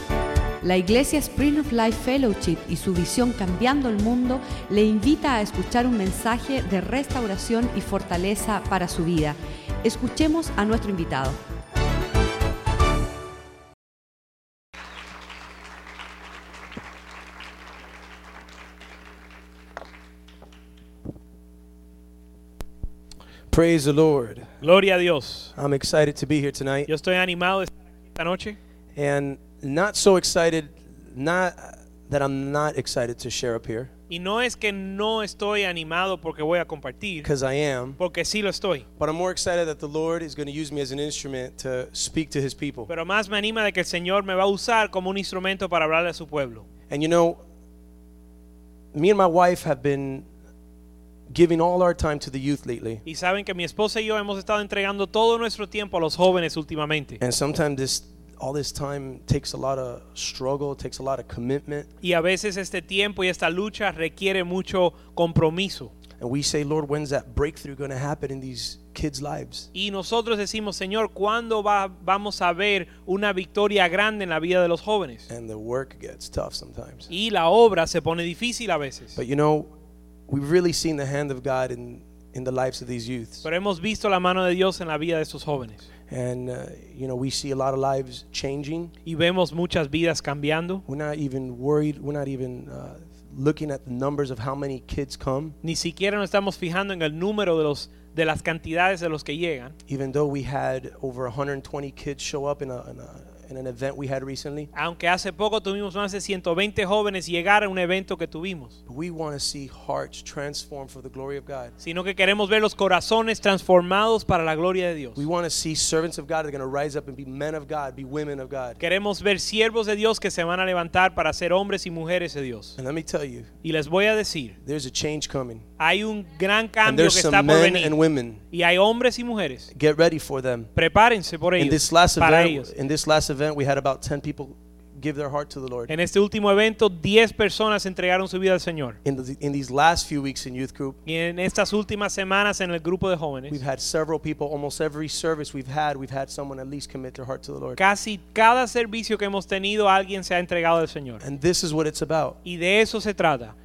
La Iglesia Spring of Life Fellowship y su visión Cambiando el Mundo le invita a escuchar un mensaje de restauración y fortaleza para su vida. Escuchemos a nuestro invitado. Praise the Lord. Gloria a Dios. I'm excited to be here tonight Yo estoy animado de estar aquí esta noche. and not so excited, not that I'm not excited to share up here, Y no es que no estoy animado porque voy a compartir, because I am, porque sí lo estoy. but I'm more excited that the Lord is going to use me as an instrument to speak to his people. Pero más me anima de que el Señor me va a usar como un instrumento para hablarle a su pueblo. And you know, me and my wife have been giving all our time to the youth lately. Y saben que mi esposa y yo hemos estado entregando todo nuestro tiempo a los jóvenes últimamente. And sometimes this all this time takes a lot of struggle, takes a lot of commitment. Y a veces este tiempo y esta lucha requiere mucho compromiso. And we say, Lord, when's that breakthrough going to happen in these kids' lives? Y nosotros decimos, Señor, ¿cuándo va- vamos a ver una victoria grande en la vida de los jóvenes? And the work gets tough sometimes. Y la obra se pone difícil a veces. But you know, we've really seen the hand of God in in the lives of these youths, Pero hemos visto la mano de Dios en la vida de estos jóvenes and uh, you know we see a lot of lives changing. y vemos muchas vidas cambiando. We're not even worried. We're not even uh, looking at the numbers of how many kids come, Ni siquiera nos estamos fijando en el número de los de las cantidades de los que llegan, even though we had over 120 kids show up in a, in, a, in an event we had recently. aunque hace poco tuvimos más de 120 jóvenes llegar a un evento que tuvimos, We want to see hearts transformed for the glory of God. sino que queremos ver los corazones transformados para la gloria de Dios. We want to see servants of God that are going to rise up and be men of God, be women of God. Queremos ver siervos de Dios que se van a levantar para ser hombres y mujeres de Dios. And let me tell you, Y les voy a decir, there's a change coming. hay un gran And cambio there's que está some por men and venir. women. Y hay hombres y mujeres. Get ready for them. Prepárense por In ellos, this last para event, ellos. in this last event, we had about ten people give their heart to the Lord. En este último evento, 10 personas entregaron su vida al Señor. In, the, in these last few weeks in youth group, Y en estas últimas semanas en el grupo de we've jóvenes, had several people. Almost every service we've had, we've had someone at least commit their heart to the Lord. casi cada servicio que hemos tenido, alguien se ha entregado al Señor. And this is what it's about. Y de eso se trata.